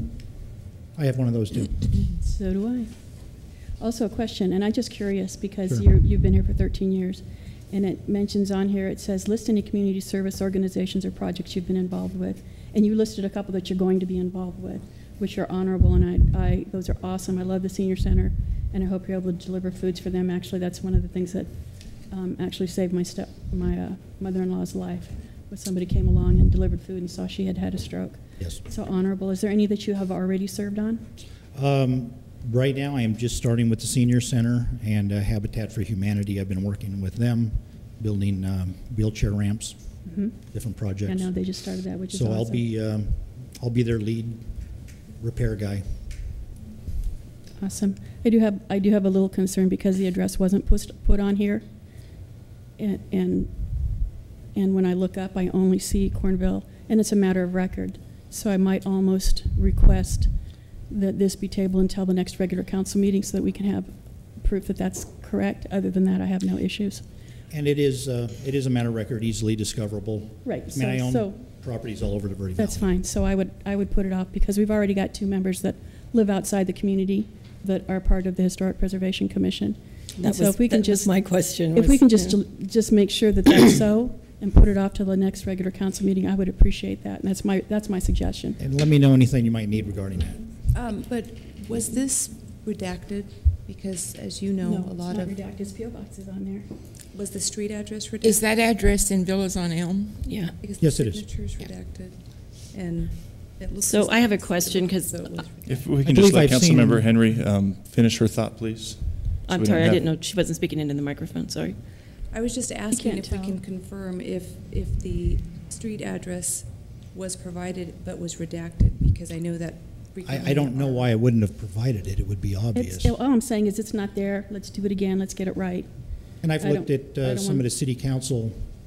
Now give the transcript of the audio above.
I have one of those, too. So do I. Also a question, and I'm just curious because Sure. you're, you've been here for 13 years, and it mentions on here, it says, list any community service organizations or projects you've been involved with. And you listed a couple that you're going to be involved with, which are honorable, and I, I, those are awesome. I love the senior center, and I hope you're able to deliver foods for them. Actually, that's one of the things that um, actually saved my step, my uh, mother-in-law's life, was somebody came along and delivered food and saw she had had a stroke. Yes. So honorable. Is there any that you have already served on? Um, Right now, I am just starting with the senior center and uh, Habitat for Humanity. I've been working with them, building um, wheelchair ramps, Mm-hmm. different I projects. know they just started that, which is So awesome. I'll be, um, I'll be their lead repair guy. Awesome. I do have, I do have a little concern because the address wasn't put, put on here. And, and, and when I look up, I only see Cornville, and it's a matter of record. So I might almost request that this be tabled until the next regular council meeting so that we can have proof that that's correct. Other than that, I have no issues. And it is, uh, it is a matter of record, easily discoverable. Right, I mean, I so- so- own properties all over the Verde Valley. That's fine, so I would, I would put it off, because we've already got two members that live outside the community that are part of the Historic Preservation Commission. And That so was, if we that can was just, my question. if we was, can just, yeah. just make sure that that's so, and put it off till the next regular council meeting, I would appreciate that, and that's my, that's my suggestion. And let me know anything you might need regarding that. Um, But was this redacted? Because as you know, a lot of, It's PO boxes on there. was the street address redacted? Is that address in Villas on Elm? Yeah. Because Yes, it the is. signature's Yeah. redacted, and it looks. So as I have a though it question, was- 'cause though it was If we I can just let believe I've seen- Councilmember Henry um, finish her thought, please. So I'm we don't sorry, I have- didn't know, she wasn't speaking into the microphone, sorry. I was just asking can't if we tell. can confirm if, if the street address was provided but was redacted, because I know that frequently. I, I don't know why I wouldn't have provided it. It would be obvious. It's, oh, all I'm saying is, it's not there, let's do it again, let's get it right. And I've I looked don't- at uh, I don't some want- of the city council